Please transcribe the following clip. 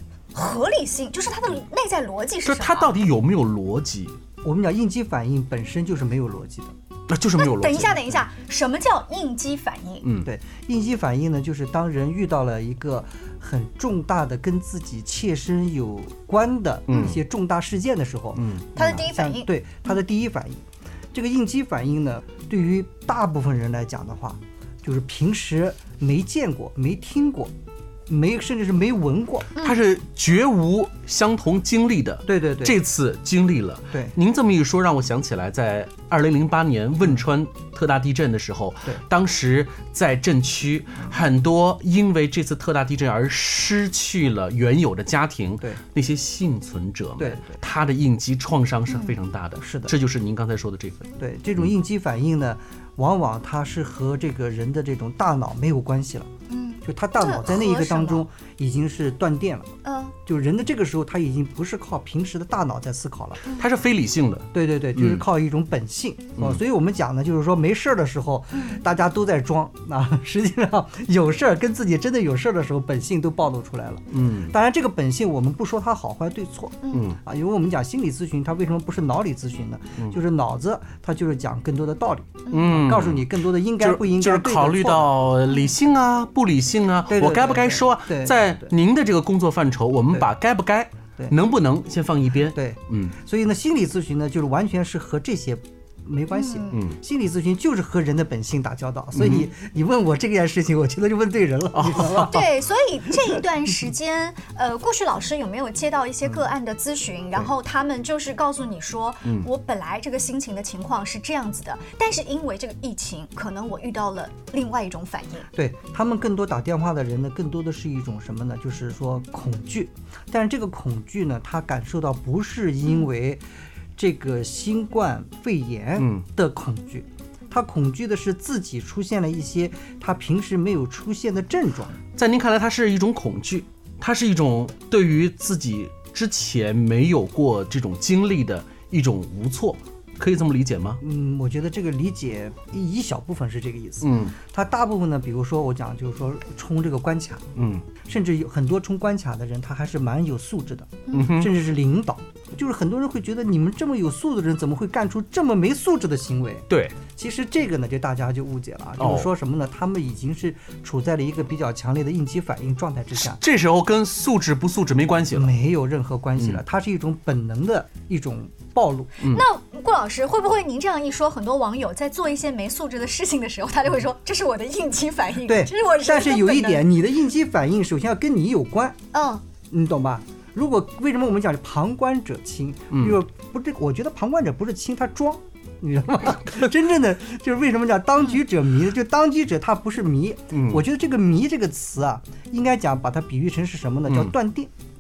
合理性，就是它的内在逻辑是什就是么？他到底有没有逻辑？我们讲应激反应本身就是没有逻辑的，那就是没有逻辑。等一下，等一下，什么叫应激反应？嗯对，应激反应呢，就是当人遇到了一个很重大的跟自己切身有关的一些重大事件的时候，嗯他的第一反像应，对他的第一反应。这个应激反应呢，对于大部分人来讲的话，就是平时没见过、没听过，没甚至是没闻过，他是绝无相同经历的。嗯对对对，这次经历了。对，您这么一说，让我想起来，在二零零八年汶川特大地震的时候，对，嗯当时在震区很多因为这次特大地震而失去了原有的家庭，对，那些幸存者们，对对他的应激创伤是非常大的。是的这就是您刚才说的这份。对这种应激反应呢，往往它是和这个人的这种大脑没有关系了，嗯，就他大脑在那一个当中已经是断电了，嗯，就人的这个时候他已经不是靠平时的大脑在思考了，它是非理性的。对对对，就是靠一种本性嗯哦，所以我们讲呢，就是说没事儿的时候，大家都在装啊， 实际上有事儿跟自己真的有事儿的时候，本性都暴露出来了。嗯当然，这个本性我们不说它好坏对错，嗯啊，因为我们讲心理咨询，它为什么不是脑理咨询呢？嗯就是脑子它就是讲更多的道理，嗯告诉你更多的应就该是不应该，就是对的考虑错的到理性啊、不理性啊，对对我该不该说啊对对？对在您的这个工作范畴，我们把该不该、对能不能先放一边。对，嗯所以呢，心理咨询呢，就是完全是和这些没关系。嗯，心理咨询就是和人的本性打交道，所以你、嗯哦你问我这件事情，我觉得就问对人了，你知 道吧？呃对，所以这一段时间， 呃，顾旭老师有没有接到一些个案的咨询？然后他们就是告诉你说，嗯我本来这个心情的情况是这样子的，但是因为这个疫情，可能我遇到了另外一种反应。对他们更多打电话的人呢，更多的是一种什么呢？就是说恐惧，但是这个恐惧呢，他感受到不是因为这个新冠肺炎嗯的恐惧，他恐惧的是自己出现了一些他平时没有出现的症状。在您看来，它是一种恐惧，它是一种对于自己之前没有过这种经历的一种无措，可以这么理解吗？嗯，我觉得这个理解一一小部分是这个意思，嗯他大部分呢，比如说我讲就是说冲这个关卡，嗯甚至有很多冲关卡的人，他还是蛮有素质的，嗯哼甚至是领导。就是很多人会觉得你们这么有素质的人，怎么会干出这么没素质的行为？对，其实这个呢，就大家就误解了啊，哦就是说什么呢？他们已经是处在了一个比较强烈的应激反应状态之下，这时候跟素质不素质没关系了。嗯没有任何关系了，它是一种本能的一种暴露。那顾老师会不会您这样一说，很多网友在做一些没素质的事情的时候，他就会说这是我的应激反应，对这是我人的但是有一本能，点，你的应激反应首先要跟你有关，嗯，你懂吧？如果为什么我们讲旁观者清，嗯就是不这，我觉得旁观者不是清，他装，你知道 吗？真正的就是为什么讲当局者迷，就当局者他不是迷，嗯我觉得这个迷这个词啊，应该讲把它比喻成是什么呢？叫嗯断电、